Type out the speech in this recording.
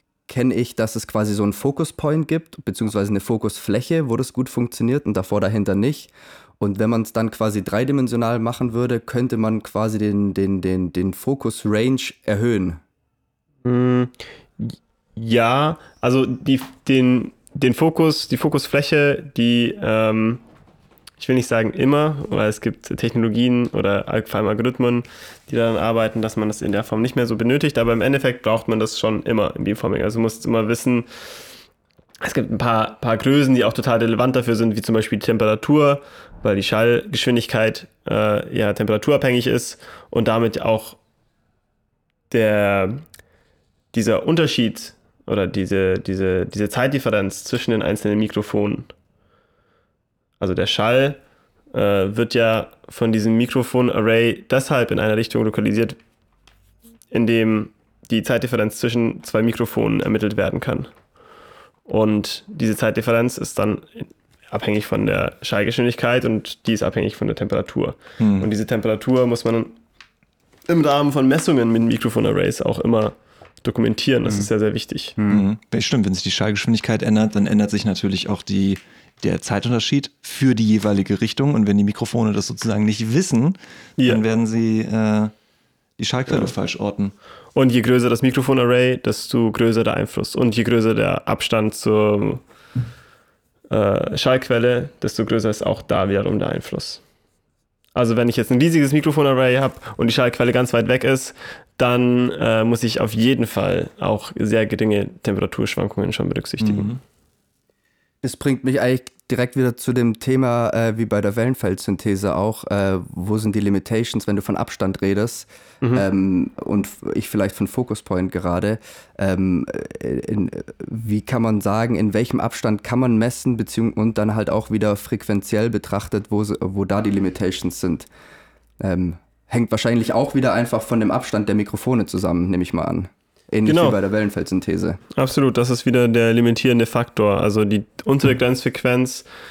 kenne ich, dass es quasi so einen Focus-Point gibt, beziehungsweise eine Fokusfläche, wo das gut funktioniert und davor dahinter nicht. Und wenn man es dann quasi dreidimensional machen würde, könnte man quasi den, den, den, den Fokus-Range erhöhen. Mm, ja, also die, den, den Fokus, die Fokusfläche, die, ähm, ich will nicht sagen immer, weil es gibt Technologien oder vor allem Algorithmen, die daran arbeiten, dass man das in der Form nicht mehr so benötigt, aber im Endeffekt braucht man das schon immer im Beamforming. Also du musst immer wissen, es gibt ein paar, paar Größen, die auch total relevant dafür sind, wie zum Beispiel die Temperatur, weil die Schallgeschwindigkeit äh, ja temperaturabhängig ist und damit auch der, dieser Unterschied oder diese, diese, diese Zeitdifferenz zwischen den einzelnen Mikrofonen. Also der Schall äh, wird ja von diesem Mikrofon-Array deshalb in einer Richtung lokalisiert, indem die Zeitdifferenz zwischen zwei Mikrofonen ermittelt werden kann. Und diese Zeitdifferenz ist dann abhängig von der Schallgeschwindigkeit und die ist abhängig von der Temperatur. Hm. Und diese Temperatur muss man im Rahmen von Messungen mit Mikrofonarrays auch immer dokumentieren. Das mhm. ist sehr, sehr wichtig. Mhm. Stimmt, wenn sich die Schallgeschwindigkeit ändert, dann ändert sich natürlich auch die, der Zeitunterschied für die jeweilige Richtung. Und wenn die Mikrofone das sozusagen nicht wissen, ja. dann werden sie äh, die Schallquelle ja. falsch orten. Und je größer das Mikrofonarray, desto größer der Einfluss. Und je größer der Abstand zur äh, Schallquelle, desto größer ist auch da wiederum der Einfluss. Also wenn ich jetzt ein riesiges Mikrofonarray habe und die Schallquelle ganz weit weg ist, dann äh, muss ich auf jeden Fall auch sehr geringe Temperaturschwankungen schon berücksichtigen. Mhm. Das bringt mich eigentlich direkt wieder zu dem Thema, äh, wie bei der Wellenfeldsynthese auch, äh, wo sind die Limitations, wenn du von Abstand redest mhm. ähm, und ich vielleicht von Focus Point gerade. Ähm, in, wie kann man sagen, in welchem Abstand kann man messen beziehungs und dann halt auch wieder frequenziell betrachtet, wo, wo da die Limitations sind? Ähm, hängt wahrscheinlich auch wieder einfach von dem Abstand der Mikrofone zusammen, nehme ich mal an. Ähnlich genau. wie bei der Wellenfeldsynthese. Absolut, das ist wieder der limitierende Faktor. Also die untere Grenzfrequenz